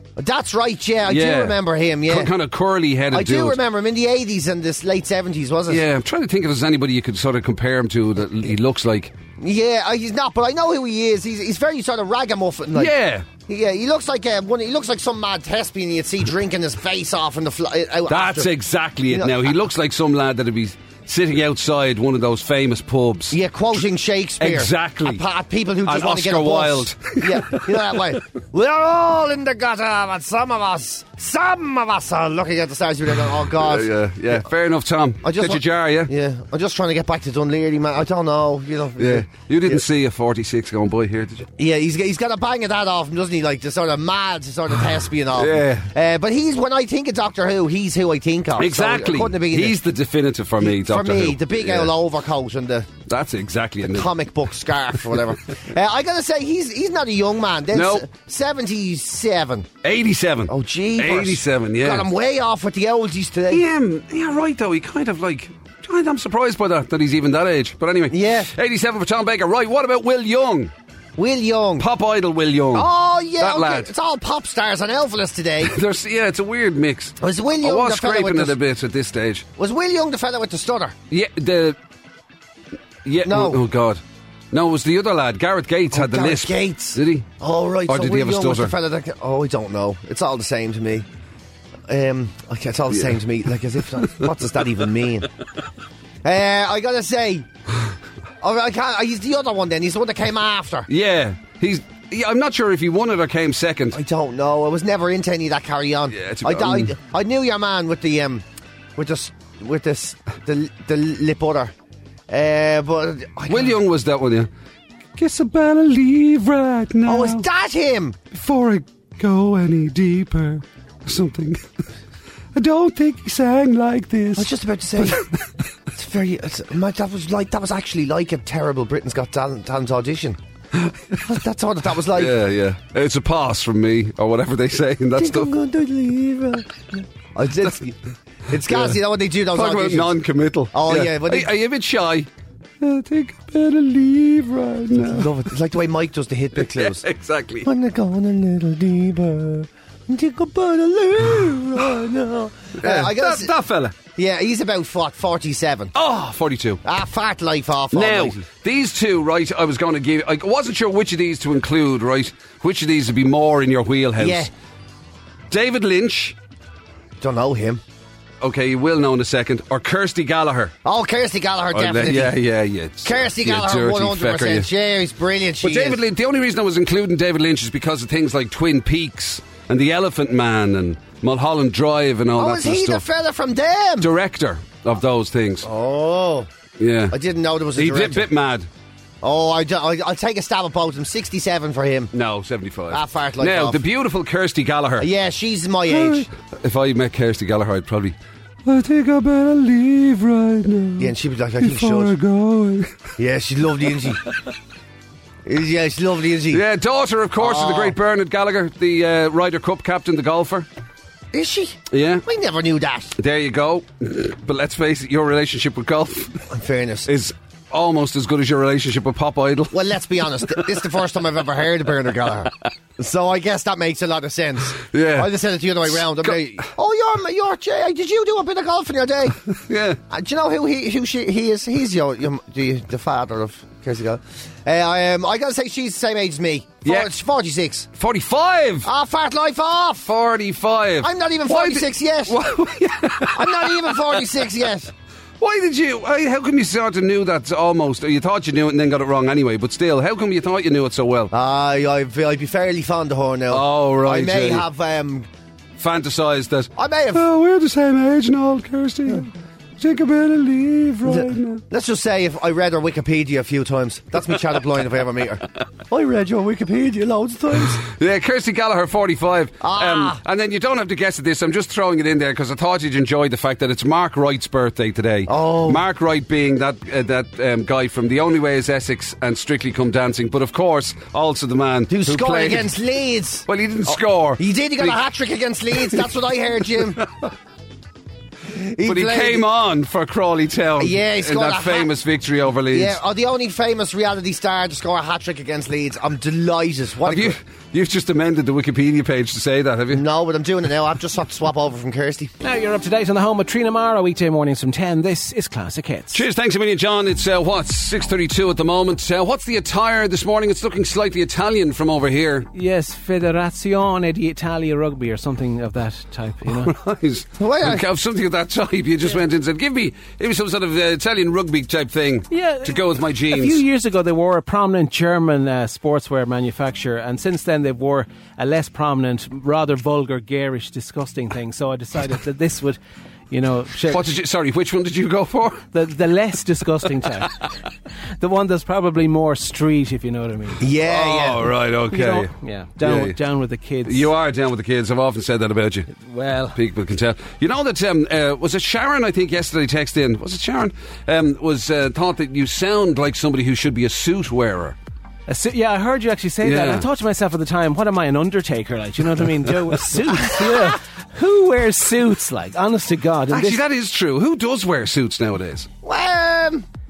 that's right. Yeah, I do remember him. Yeah, kind of curly headed. I do dude. remember him in the eighties and this late seventies, was it? Yeah, I'm trying to think if there's anybody you could sort of compare him to that he looks like. yeah. I, he's not, but I know who he is. He's, he's very sort of ragamuffin. Like. yeah, yeah. He looks like uh, one. He looks like some mad thespian you'd see drinking his face off in the. Fl- uh, out that's after. exactly it. You know, now he looks like some lad that'd be sitting outside one of those famous pubs. Yeah, quoting Shakespeare. Exactly. At, pa- at people who just And want to get a Oscar Wilde. bus. Yeah, you know that way. We're all in the gutter, but some of us, some of us are looking at the stars. We're like, oh Uh, god. yeah, yeah. Fair enough, Tom. I just Get your jar, want- yeah. Yeah, I'm just trying to get back to Dunleary, man. I don't know, you know. Yeah. You didn't see a 46 going by here, did you? yeah. He's he's got a bang of that off him, doesn't he? Like the sort of mad, sort of thespian off. him. Uh, but he's when I think of Doctor Who, he's who I think of. So Exactly. it couldn't have been He's the definitive for me, for Doctor me Who. the big Yeah. old overcoat and the That's exactly it. comic book scarf or whatever. uh, I gotta say, he's he's not a young man. That's No. seventy-seven. 87. Oh, gee, 87, yeah. Got him way off with the oldies today. Yeah, um, yeah, right though. He kind of like. I'm surprised by that that he's even that age. But anyway, Yeah. 87 for Tom Baker. Right, what about Will Young? Will Young. Pop idol Will Young. Oh yeah, that okay. lad. it's all pop stars and Elvis today. There's, yeah, it's a weird mix. Was Will I Young was the fella scraping with it the- a bit at this stage. Was Will Young the fella with the stutter? Yeah, the yeah. No. Oh, Oh, oh, God, no, it was the other lad. Gareth Gates had the Gareth lisp. Gates. Did he? Oh right, Or so did Will he have a Young was the stutter? fella that, oh, I don't know. It's all the same to me. Um, okay, it's all the same to me. Like as if what does that even mean? Uh, I gotta say, oh, I can't, he's the other one. Then he's the one that came after. Yeah, he's. Yeah, I'm not sure if he won it or came second. I don't know. I was never into any of that carry on. Yeah, it's I, about- I, I knew your man with the um, with this with this the the lip butter. Uh, but I Will can't- Young was that one, yeah. Guess I better leave right now. Oh, is that him? before I go any deeper, or something. I don't think he sang like I was this. just about to say. It's very. It's, my, that was like that was actually like a terrible Britain's Got Talent, Talent audition. That's all that, that was like. Yeah, yeah. It's a pass from me, or whatever they say in that Think stuff. I'm going to leave. I did. It's gas. You know what they do those Talk about auditions. non-committal. Oh, yeah, but are, it- are you a bit shy? I think I better leave right now. Love it. It's like the way Mike does the hit bit clues. exactly. I'm going a little deeper. Think about a little right now. Uh, I gotta that, say, that fella. yeah, he's about what, 47. Oh, 42. Ah, fat life off. Now, almighty. these two, right, I was going to give. I wasn't sure which of these to include, right? Which of these would be more in your wheelhouse? Yeah. David Lynch, Don't know him. okay, you will know in a second, or Kirsty Gallagher. Oh, Kirsty Gallagher, Or the- definitely. yeah, yeah, yeah. Kirsty You Gallagher, dirty 100%. fecker, you. yeah, he's brilliant. She But David is. Lynch, the only reason I was including David Lynch is because of things like Twin Peaks and The Elephant Man and Mulholland Drive and all Oh, that is sort of he the stuff. fella from them? Director of those things. oh, yeah. I didn't know there was a He did director. bit mad. Oh, I, do- I, I'll take a stab at both of them. 67 for him. No, 75. Ah, fart like Now, off. the beautiful Kirsty Gallagher. Yeah, she's my age. If I met Kirsty Gallagher, I'd probably. I think I better leave right now. Yeah, and she'd be like, I think she should. go. Yeah, she's lovely, isn't she? yeah, she's lovely, isn't she? Yeah, daughter, of course, of the Oh. great Bernard Gallagher, the uh, Ryder Cup captain, the golfer. Is she? Yeah. I never knew that. There you go. But let's face it, your relationship with golf In fairness. is almost as good as your relationship with Pop Idol. Well, let's be honest. This is the first time I've ever heard of Bernard Gallagher. So I guess that makes a lot of sense. Yeah. I just said it the other way round. I'm Go- like, oh, you're, you're Jay. Did you do a bit of golf in your day? Yeah. Uh, do you know who he who she, he is? He's your, your the, the father of Kirsty Gallagher. Uh, I um, I gotta say she's the same age as me. Four, Yeah. She's forty six. 45! Ah, fat life off. 45. I'm not even Why forty did- six yet. I'm not even forty six yet. Why did you? why- How come you sort of knew that almost? Or you thought you knew it and then got it wrong anyway, but still, how come you thought you knew it so well? I I'd, I'd be fairly fond of her now. Oh, right, I may yeah. have um Fantasised that. I may have. Oh, we're the same age and all, Kirsty. Think I better leave right now. Let's just say if I read her Wikipedia a few times. That's my chat up line if I ever meet her. I read your Wikipedia loads of times. Yeah, Kirsty Gallagher, 45. Ah. and then you don't have to guess at this. I'm just throwing it in there because I thought you'd enjoy the fact that it's Mark Wright's birthday today. Oh. Mark Wright being that uh, that um, guy from The Only Way is Essex and Strictly Come Dancing, but of course, also the man Who scored played- against Leeds? Well, he didn't score. He did. He got But a hat trick against Leeds. That's what I heard, Jim. he But he played- came on for Crawley Town Yeah, he in scored a that hat- famous victory over Leeds. Yeah, oh, the only famous reality star to score a hat trick against Leeds. I'm delighted. What Have a you, good- you've just amended the Wikipedia page to say that, have you? No, but I'm doing it now. I've just had to swap over from Kirsty. Now you're up to date on the home of Trina Mara weekday mornings from 10. This is Classic Hits. Cheers, thanks a million, John. It's uh, what six thirty-two at the moment. Uh, what's the attire this morning? It's looking slightly Italian from over here. Yes, Federazione di Italia Rugby or something of that type, you know. Nice. Why not? Of something of that type. You just went in and said, "Give me, give me some sort of uh, Italian rugby type thing." Yeah, to go with my A few jeans. years ago, they wore a prominent German uh, sportswear manufacturer, and since then they wore a less prominent, rather vulgar, garish, disgusting thing. So I decided that this would, you know, sh- What did you? Sorry, which one did you go for? the the less disgusting type, the one that's probably more street, if you know what I mean. Yeah, yeah. Oh, right, You know? okay. yeah, down Yeah, with- down with the kids. You are down with the kids. I've often said that about you. well. People can tell. You know that um, uh, was it Sharon? I think yesterday text in was it Sharon? Um, was uh, thought that you sound like somebody who should be a suit wearer. A suit, yeah, I heard you actually say that. Yeah. I thought to myself at the time, what am I, an undertaker? Like, do you know what I mean? Joe, suits, yeah. Who wears suits? Like, honest to God. in Actually, this- that is true. Who does wear suits nowadays? Well, um,